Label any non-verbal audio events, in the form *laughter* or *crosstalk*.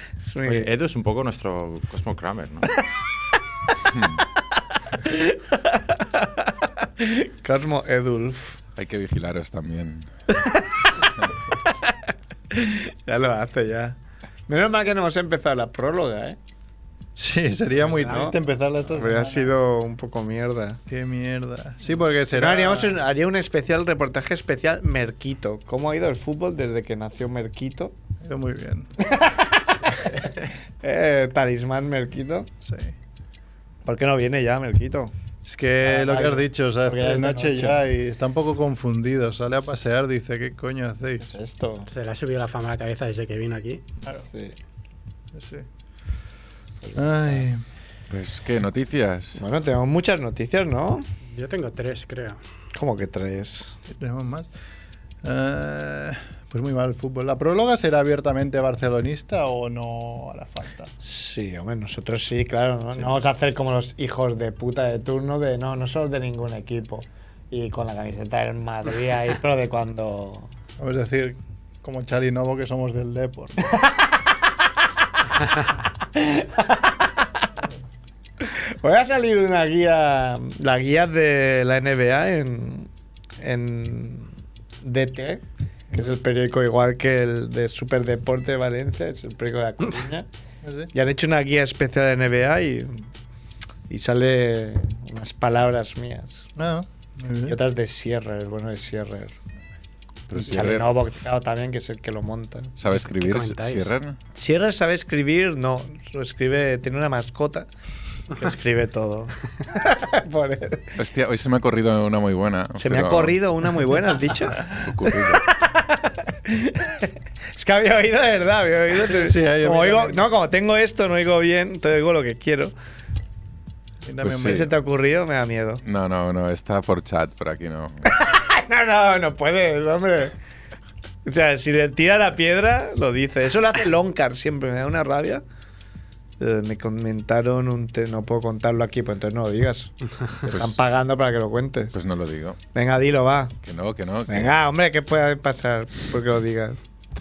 Es muy- Oye, Edu es un poco nuestro Cosmo Kramer, ¿no? Cosmo Edulf. Hay que vigilaros también. Ya lo hace, ya. Menos mal que no hemos empezado la próloga, ¿eh? Sí, sería muy No. triste empezarla esta Habría semana. sido un poco mierda. Qué mierda. Sí, porque Si no, será. haríamos un- haría un especial, reportaje especial Merquito. ¿Cómo ha ido el fútbol desde que nació Merquito? *laughs* Muy bien. Eh, talismán Merquito. Sí. ¿Por qué no viene ya Merquito? Es que Ah, lo que vale. has dicho, o sea, Porque ya es es de de noche noche. ya y está un poco confundido. Sale a pasear, dice, ¿qué coño ¿Qué hacéis? es esto? Se le ha subido la fama a la cabeza desde que vino aquí. Sí. Sí. Ay. *laughs* Pues, ¿qué? ¿Noticias? Bueno, tenemos muchas noticias, ¿no? Yo tengo tres, creo. Como que tres. ¿Qué tenemos más? Eh, pues muy mal el fútbol. ¿La próloga será abiertamente barcelonista o no hará falta? Sí, hombre, nosotros sí, claro. No, No vamos a hacer como los hijos de puta de turno de no, no somos de ningún equipo. Y con la camiseta del Madrid ahí, pero de cuando. Vamos a decir, como Charly Novo, que somos del Depor. *laughs* Voy a salir una guía, la guía de la NBA en, en DT, que es el periódico igual que el de Superdeporte de Valencia, es el periódico de la Coruña. No sé. Y han hecho una guía especial de NBA y, y sale unas palabras mías. Ah, muy bien. Y otras de Sierrer, bueno, de Sierrer. Pero Y sale Sierrer, Novo, claro, también, que es el que lo monta. ¿Sabe escribir ¿Qué comentáis? Sierrer? Sierra sabe escribir, no, lo escribe, tiene una mascota que escribe todo. *laughs* Por él. Hostia, hoy se me ha corrido una muy buena. Se me ha pero- corrido una muy buena, has dicho. ocurrido. *laughs* es que había oído de verdad, había oído. sí, ahí como a mí oigo- también. no, como tengo esto, no oigo bien, entonces oigo lo que quiero. Dame Pues un sí. ¿Se beso. te ha ocurrido? Me da miedo. No, no, no, está por chat, por aquí no. Ay, no, *laughs* no, no puedes, hombre. O sea, si le tira la piedra, lo dice. Eso lo hace Loncar siempre, me da una rabia. Eh, me comentaron un... te- no puedo contarlo aquí, pues entonces no lo *laughs* digas. Te están Pues- pagando para que lo cuentes. Pues no lo digo. Venga, dilo, va. Que no, que no. que- Venga, hombre, ¿qué puede pasar? Porque lo digas.